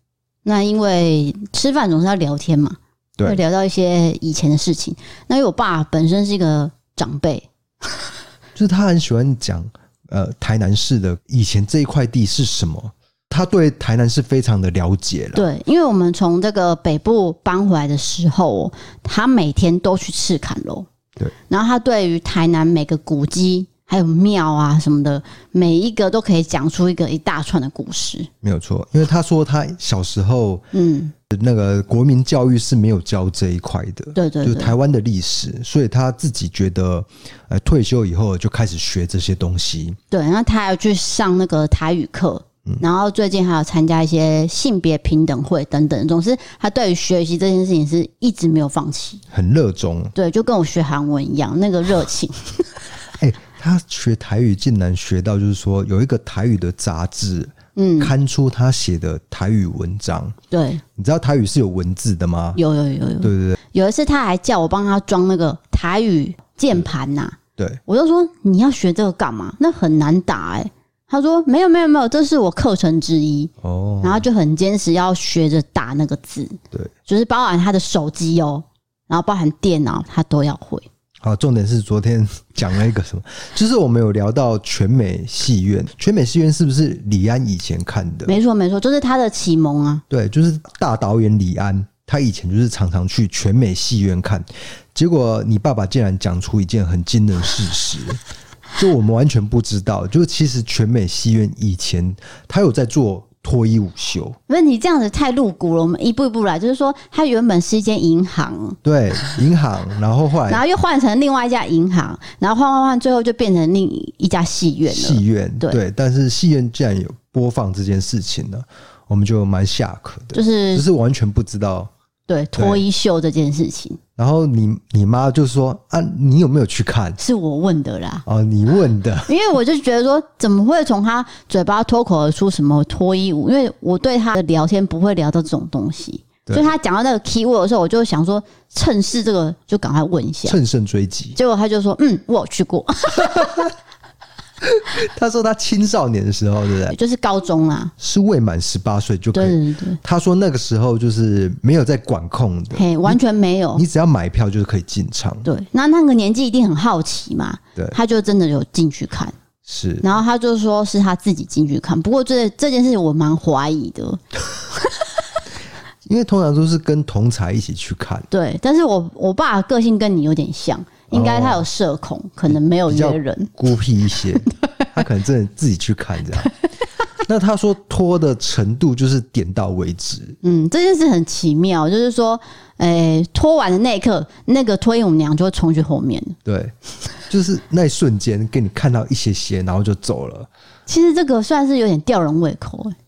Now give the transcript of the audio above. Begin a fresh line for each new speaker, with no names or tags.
那因为吃饭总是要聊天嘛，
对
会聊到一些以前的事情。那因为我爸本身是一个长辈，
就是他很喜欢讲呃台南市的以前这一块地是什么，他对台南市非常的了解了。
对，因为我们从这个北部搬回来的时候哦，他每天都去赤坎楼。
对，
然后他对于台南每个古迹、还有庙啊什么的，每一个都可以讲出一个一大串的故事。
没有错，因为他说他小时候
嗯，
那个国民教育是没有教这一块的，
对对
就是
对，
台湾的历史，所以他自己觉得，呃，退休以后就开始学这些东西。
对。然后他还有去上那个台语课，
嗯
然后最近还有参加一些性别平等会等等。总之，他对于学习这件事情是一直没有放弃。
很热衷，
对，就跟我学韩文一样，那个热 情。
哎、他学台语竟然学到，就是说有一个台语的杂志
嗯，
刊出他写的台语文章。
对，
你知道台语是有文字的吗？
有有有有。
对对
有一次他还叫我帮他装那个台语键盘呐，
对对，
我就说你要学这个干嘛？那很难打哎、他说没有没有没有，这是我课程之一，
哦，
然后就很坚持要学着打那个字，
对，
就是包含他的手机哦，然后包含电脑他都要会，
好，重点是昨天讲了一个什么， 就是我们有聊到全美戏院，全美戏院是不是李安以前看的？
没错没错，就是他的启蒙啊，
对，就是大导演李安，他以前就是常常去全美戏院看，结果你爸爸竟然讲出一件很惊人的事 实，就我们完全不知道，就是其实全美戏院以前他有在做脱衣舞秀，
因为你这样子太露骨了，我们一步一步来，就是说他原本是一间银行，
对，银行，然后后
然
来
后又换成另外一家银行，然后换换换，最后就变成另一家戏院了。
戏院，
对
对，但是戏院竟然有播放这件事情呢，我们就蛮下课的，
就是
就是完全不知道。
对脱衣秀这件事情
然后你你妈就说啊，你有没有去看？
是我问的啦，
哦，你 问的，
因为我就觉得说，怎么会从他嘴巴脱口而出什么脱衣舞？因为我对他的聊天不会聊到这种东西，
对
所以他讲到那个 keyword 的时候，我就想说，趁势这个就赶快问一下。
乘胜追击。
结果他就说，嗯，我有去过，
他说他青少年的时候，对不对？
就是高中啦，
是未满十八岁就可
对
以。
对对，
他说那个时候就是没有在管控的，
嘿，完全没有
你。只要买票就是可以进场。
对，那那个年纪一定很好奇嘛，
对
他就真的有进去看，
是，
然后他就说是他自己进去看，不过这这件事情我蛮怀疑的，
因为通常都是跟同才一起去看，
对，但是我我爸的个性跟你有点像，应该他有社恐，可能没有
哦比
约
较
人。
孤僻 一些，他可能真的自己去看这样。那他说拖的程度就是点到为止，
嗯，这件事很奇妙，就是说，诶、脱完的那一刻，那个脱衣舞娘就会冲去后面。
对，就是那一瞬间给你看到一些些，然后就走了。
其实这个算是有点吊人胃口、欸，